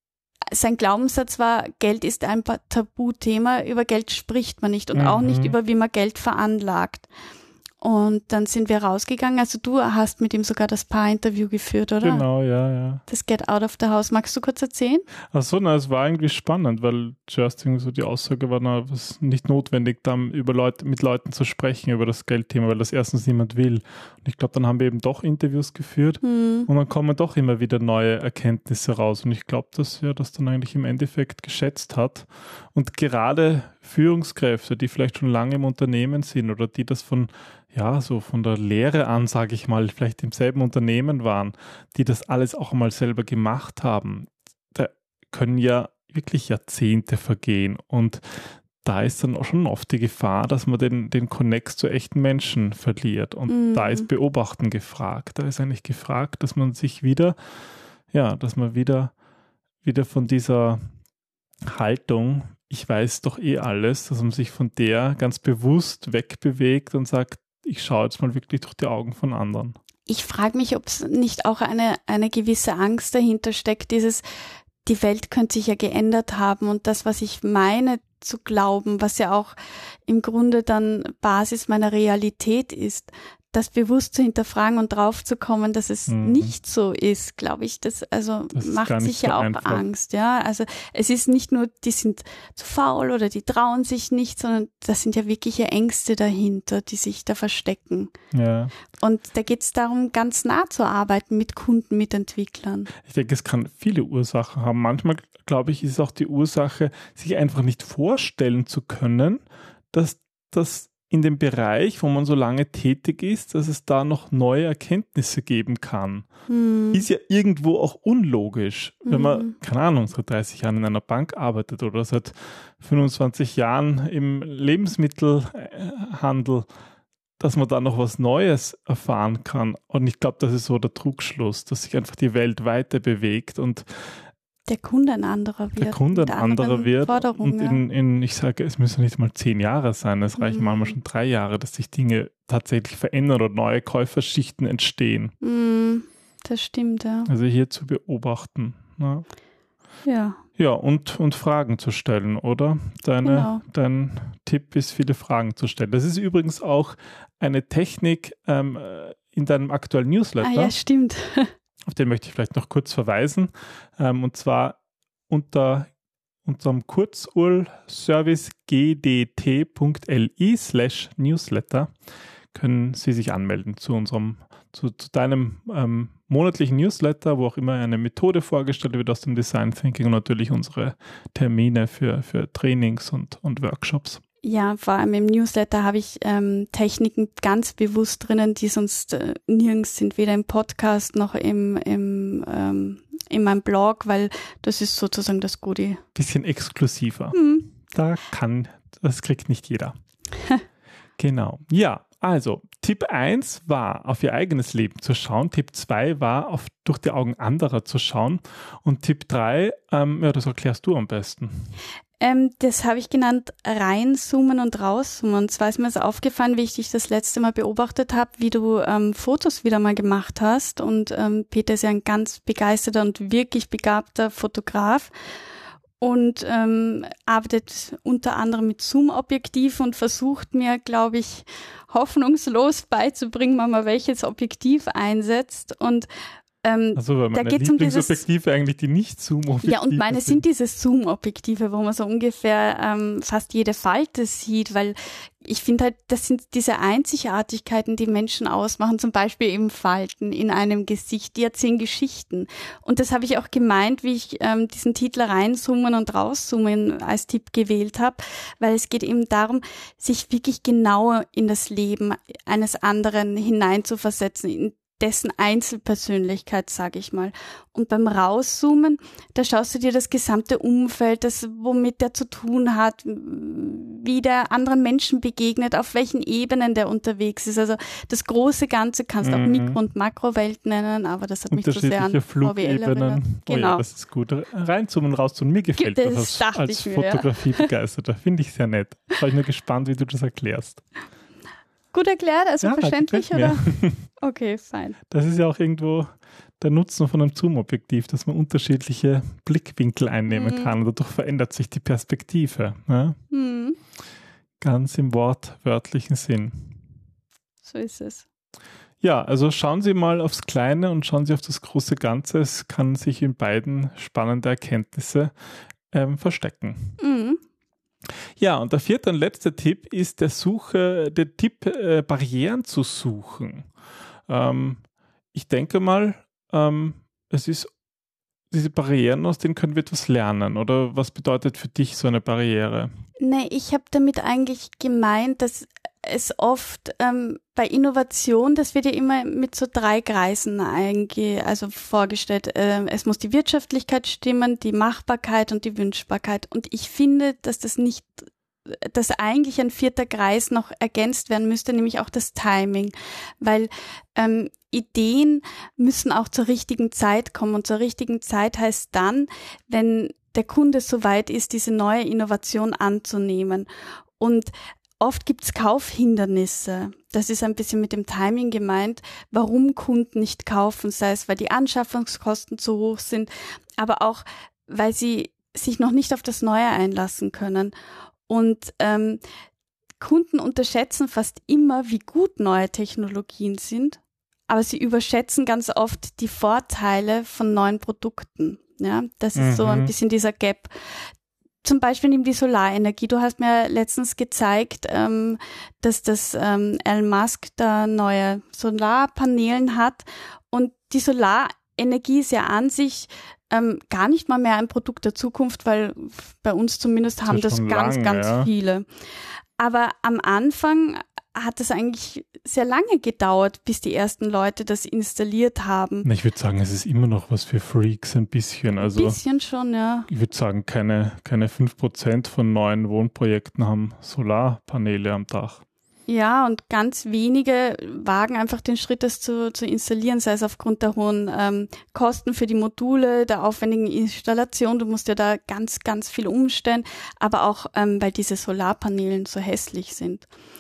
sein Glaubenssatz war, Geld ist ein Tabuthema, über Geld spricht man nicht und mhm. auch nicht mhm. über, wie man Geld veranlagt. Und dann sind wir rausgegangen. Also du hast mit ihm sogar das Paar-Interview geführt, oder? Genau, ja, ja. Das Get Out of the House. Magst du kurz erzählen? Ach so, na, es war irgendwie spannend, weil zuerst irgendwie so die Aussage war, na, was nicht notwendig, dann über Leute, mit Leuten zu sprechen über das Geldthema, weil das erstens niemand will. Und ich glaube, dann haben wir eben doch Interviews geführt hm. und dann kommen doch immer wieder neue Erkenntnisse raus. Und ich glaube, dass er das dann eigentlich im Endeffekt geschätzt hat. Und gerade Führungskräfte, die vielleicht schon lange im Unternehmen sind oder die das von ja, so von der Lehre an, sage ich mal, vielleicht im selben Unternehmen waren, die das alles auch mal selber gemacht haben, da können ja wirklich Jahrzehnte vergehen und da ist dann auch schon oft die Gefahr, dass man den, den Connex zu echten Menschen verliert. Und mhm. da ist Beobachten gefragt. Da ist eigentlich gefragt, dass man sich wieder, ja, dass man wieder, wieder von dieser Haltung, ich weiß doch eh alles, dass man sich von der ganz bewusst wegbewegt und sagt, ich schaue jetzt mal wirklich durch die Augen von anderen. Ich frage mich, ob es nicht auch eine, eine gewisse Angst dahinter steckt, dieses, die Welt könnte sich ja geändert haben und das, was ich meine zu glauben, was ja auch im Grunde dann Basis meiner Realität ist, das bewusst zu hinterfragen und draufzukommen, dass es mhm. nicht so ist, glaube ich, das also das macht sich ja auch einfach. Angst, ja. Also es ist nicht nur, die sind zu faul oder die trauen sich nicht, sondern das sind ja wirkliche Ängste dahinter, die sich da verstecken. Ja. Und da geht es darum, ganz nah zu arbeiten mit Kunden, mit Entwicklern. Ich denke, es kann viele Ursachen haben. Manchmal, glaube ich, ist es auch die Ursache, sich einfach nicht vorstellen zu können, dass das in dem Bereich, wo man so lange tätig ist, dass es da noch neue Erkenntnisse geben kann. Hm. Ist ja irgendwo auch unlogisch, wenn man, hm. keine Ahnung, seit 30 Jahren in einer Bank arbeitet oder seit 25 Jahren im Lebensmittelhandel, dass man da noch was Neues erfahren kann. Und ich glaube, das ist so der Trugschluss, dass sich einfach die Welt weiter bewegt und der Kunde ein anderer wird. Der Kunde ein anderer wird. Und in, in, ich sage, es müssen nicht mal zehn Jahre sein, es reichen mhm. manchmal schon drei Jahre, dass sich Dinge tatsächlich verändern oder neue Käuferschichten entstehen. Mhm, das stimmt, ja. Also hier zu beobachten. Ne? Ja. Ja, und, und Fragen zu stellen, oder? Deine, genau. Dein Tipp ist, viele Fragen zu stellen. Das ist übrigens auch eine Technik ähm, in deinem aktuellen Newsletter. Ah ja, stimmt. Auf den möchte ich vielleicht noch kurz verweisen. Ähm, und zwar unter unserem Kurzurl-Service gdt.li slash newsletter können Sie sich anmelden zu unserem, zu, zu deinem ähm, monatlichen Newsletter, wo auch immer eine Methode vorgestellt wird aus dem Design Thinking und natürlich unsere Termine für, für Trainings und, und Workshops. Ja, vor allem im Newsletter habe ich ähm, Techniken ganz bewusst drinnen, die sonst äh, nirgends sind, weder im Podcast noch im, im ähm, in meinem Blog, weil das ist sozusagen das Gute. Bisschen exklusiver. Mhm. Da kann, das kriegt nicht jeder. genau. Ja, also Tipp 1 war, auf ihr eigenes Leben zu schauen. Tipp 2 war, auf, durch die Augen anderer zu schauen. Und Tipp 3, ähm, ja, das erklärst du am besten. Ähm, das habe ich genannt reinzoomen und rauszoomen. Und zwar ist mir so aufgefallen, wie ich dich das letzte Mal beobachtet habe, wie du ähm, Fotos wieder mal gemacht hast. Und ähm, Peter ist ja ein ganz begeisterter und wirklich begabter Fotograf und ähm, arbeitet unter anderem mit Zoom-Objektiv und versucht mir, glaube ich, hoffnungslos beizubringen, wenn man welches Objektiv einsetzt. Und ähm, also weil meine da geht's um dieses eigentlich die nicht Zoom-Objektive Ja, und meine sind, sind diese Zoom-Objektive, wo man so ungefähr ähm, fast jede Falte sieht, weil ich finde halt, das sind diese Einzigartigkeiten, die Menschen ausmachen, zum Beispiel eben Falten in einem Gesicht, die erzählen Geschichten. Und das habe ich auch gemeint, wie ich ähm, diesen Titel reinzoomen und rauszoomen als Tipp gewählt habe, weil es geht eben darum, sich wirklich genauer in das Leben eines anderen hineinzuversetzen, in dessen Einzelpersönlichkeit, sage ich mal. Und beim Rauszoomen, da schaust du dir das gesamte Umfeld, das womit der zu tun hat, wie der anderen Menschen begegnet, auf welchen Ebenen der unterwegs ist. Also das große Ganze kannst du mhm. auch Mikro- und Makrowelt nennen, aber das hat mich zu sehr an erinnert. Genau. Oh ja, das ist gut. Reinzoomen, rauszoomen. Mir gefällt das, das als Fotografie-Begeisterter. Finde ich sehr nett. War ich nur gespannt, wie du das erklärst. Gut erklärt, also ja, verständlich, oder? Okay, fein. Das ist ja auch irgendwo der Nutzen von einem Zoom-Objektiv, dass man unterschiedliche Blickwinkel einnehmen mhm. kann und dadurch verändert sich die Perspektive. Ja? Mhm. Ganz im wortwörtlichen Sinn. So ist es. Ja, also schauen Sie mal aufs Kleine und schauen Sie auf das große Ganze. Es kann sich in beiden spannende Erkenntnisse ähm, verstecken. Mhm. Ja, und der vierte und letzte Tipp ist der Suche, der Tipp, äh, Barrieren zu suchen. Ähm, ich denke mal, ähm, es ist diese Barrieren, aus denen können wir etwas lernen. Oder was bedeutet für dich so eine Barriere? Nee, ich habe damit eigentlich gemeint, dass es oft ähm, bei Innovation, das wird ja immer mit so drei Kreisen einge also vorgestellt. Ähm, es muss die Wirtschaftlichkeit stimmen, die Machbarkeit und die Wünschbarkeit. Und ich finde, dass das nicht dass eigentlich ein vierter Kreis noch ergänzt werden müsste, nämlich auch das Timing, weil ähm, Ideen müssen auch zur richtigen Zeit kommen und zur richtigen Zeit heißt dann, wenn der Kunde soweit ist, diese neue Innovation anzunehmen. Und oft gibt's Kaufhindernisse. Das ist ein bisschen mit dem Timing gemeint, warum Kunden nicht kaufen, sei es, weil die Anschaffungskosten zu hoch sind, aber auch, weil sie sich noch nicht auf das Neue einlassen können. Und ähm, Kunden unterschätzen fast immer, wie gut neue Technologien sind, aber sie überschätzen ganz oft die Vorteile von neuen Produkten. Ja, das ist mhm. so ein mhm. bisschen dieser Gap. Zum Beispiel nimm die Solarenergie. Du hast mir letztens gezeigt, ähm, dass das ähm, Elon Musk da neue Solarpanelen hat und die Solarenergie ist ja an sich ähm, gar nicht mal mehr ein Produkt der Zukunft, weil bei uns zumindest haben das, das ganz, lang, ganz ja. viele. Aber am Anfang hat es eigentlich sehr lange gedauert, bis die ersten Leute das installiert haben. Ich würde sagen, es ist immer noch was für Freaks, ein bisschen. Also, ein bisschen schon, ja. Ich würde sagen, keine, keine 5% von neuen Wohnprojekten haben Solarpaneele am Dach. Ja, und ganz wenige wagen einfach den Schritt, das zu, zu installieren, sei es aufgrund der hohen ähm, Kosten für die Module, der aufwendigen Installation. Du musst ja da ganz, ganz viel umstellen, aber auch, ähm, weil diese Solarpanelen so hässlich sind.